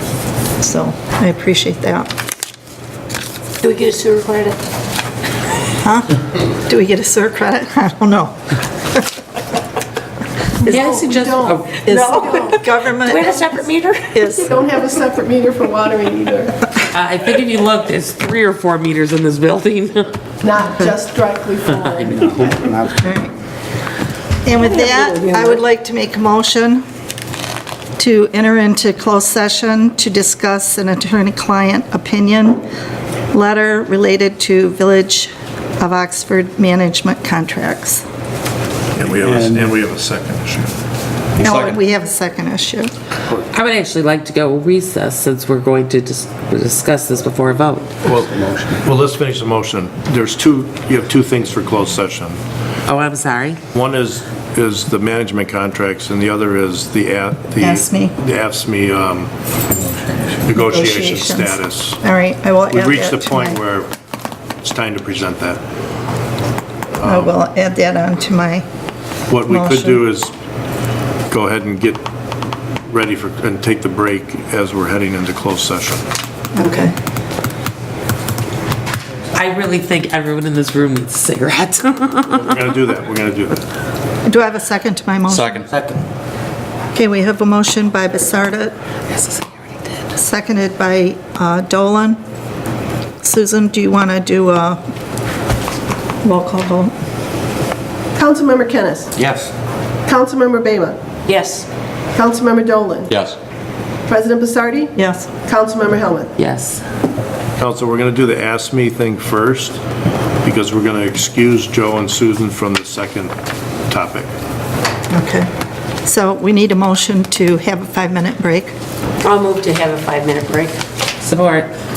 So I appreciate that. Do we get a sewer credit? Do we get a SIR credit? I don't know. Yeah, I suggest, Oh, Is government, we have a separate meter? is, Don't have a separate meter for watering either, I think if you looked, it's three or four meters in this building. not just directly for. and with that, I would like to make a motion to enter into closed session to discuss an attorney-client opinion letter related to Village of Oxford management contracts. And we have, a- and we have a second issue. No, we have a second issue. I would actually like to go recess since we're going to dis- discuss this before a vote. Well, let's finish the motion. There's two, you have two things for closed session. Oh, I'm sorry. One is, is the management contracts, and the other is the. A- the- AFSCME. The AFSCME um, negotiation Negotiations. status. All right, I will add We've that reached the to point my- where it's time to present that. I will Oh, add that on to my, What we could Motion. do is go ahead and get ready for, and take the break as we're heading into closed session. okay. I really think everyone in this room needs a cigarette. We're going to do that, we're going to do that. Do I have a second to my motion? Second. Okay, we have a motion by Basarda, seconded by uh, Dolan. Susan, do you want to do a roll call vote? Councilmember Kennis? Yes. Councilmember Bama? Yes. Councilmember Dolan? Yes. President Basardi? Yes. Councilmember Hellman? Yes. Council, we're going to do the Ask Me thing first, because we're going to excuse Joe and Susan from the second topic. Okay. So we need a motion to have a five-minute break. I'll move to have a five-minute break. Support.